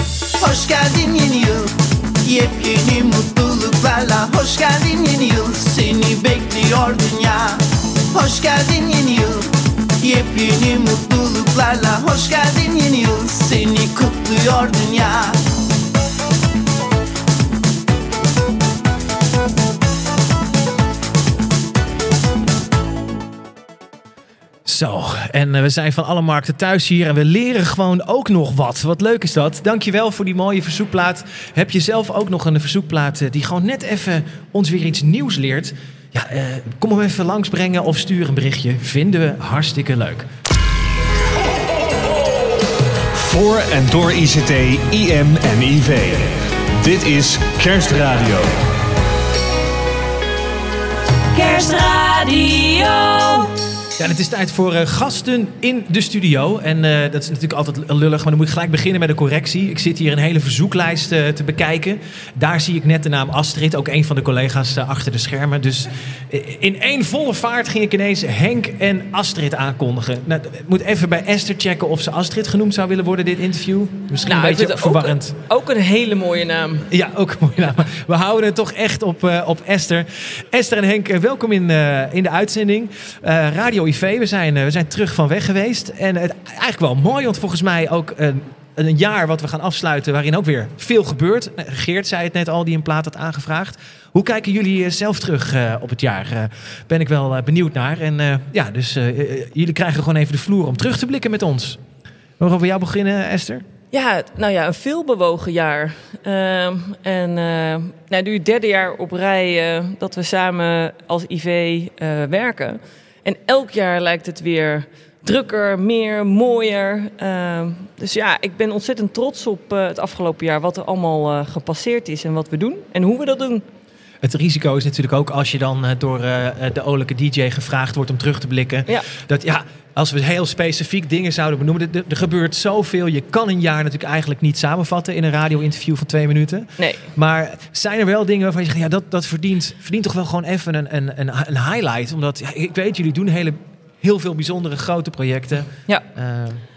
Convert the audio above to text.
Hoş geldin yeni yıl. Yepyeni mutluluklarla Hoş geldin yeni yıl. Seni bekliyor dünya. Hoş geldin yeni yıl Yepyeni mutluluklarla Hoş geldin yeni yıl Seni kutluyor dünya Zo, en eh, we zijn van alle markten thuis hier en we leren gewoon ook nog wat. Wat leuk is dat. Dankjewel voor die mooie verzoekplaat. Heb je zelf ook nog een verzoekplaat eh, die gewoon net even ons weer iets nieuws leert? Ja, eh, kom hem even langsbrengen of stuur een berichtje. Vinden we hartstikke leuk. Voor en door ICT, IM en IV. Dit is Kerstradio. Kerstradio. Ja, het is tijd voor eh, gasten in de studio. En eh, dat is natuurlijk altijd lullig, maar dan moet ik gelijk beginnen met een correctie. Ik zit hier een hele verzoeklijst eh, te bekijken. Daar zie ik net de naam Astrid, ook een van de collega's achter de schermen. Dus in één volle vaart ging ik ineens Henk en Astrid aankondigen. Nou, ik moet even bij Esther checken of ze Astrid genoemd zou willen worden, dit interview. Misschien Nou, een beetje ook verwarrend. Ook een hele mooie naam. Ja, ook een mooie naam. We houden het toch echt op, op Esther. Esther en Henk, welkom in, in de uitzending. Radio IV, we zijn, eh, we zijn terug van weg geweest. En het, eigenlijk wel mooi, want volgens mij ook een, een jaar wat we gaan afsluiten... waarin ook weer veel gebeurt. Nou, Geert zei het net al, die een plaat had aangevraagd. Hoe kijken jullie eh, zelf terug eh, op het jaar? Eh, ben ik wel eh, benieuwd naar. En eh, ja, dus eh, eh, jullie krijgen gewoon even de vloer om terug te blikken met ons. Mogen we jou beginnen, Esther? Ja, nou ja, een veelbewogen jaar. Ehm, en eh, nou, nu het derde jaar op rij eh, dat we samen als IV eh, werken. En elk jaar lijkt het weer drukker, meer, mooier. Ehm, dus ja, ik ben ontzettend trots op eh, het afgelopen jaar. Wat er allemaal eh, gepasseerd is en wat we doen. En hoe we dat doen. Het risico is natuurlijk ook als je dan eh, door de olijke DJ gevraagd wordt om terug te blikken. Ja. Dat ja, als we heel specifiek dingen zouden benoemen. Er, er gebeurt zoveel. Je kan een jaar natuurlijk eigenlijk niet samenvatten in een radio-interview van twee minuten. Nee. Maar zijn er wel dingen waarvan je zegt, ja, dat, dat verdient, verdient toch wel gewoon even een, een, een, een highlight. Omdat ik weet, jullie doen hele, heel veel bijzondere grote projecten. Ja. Eh,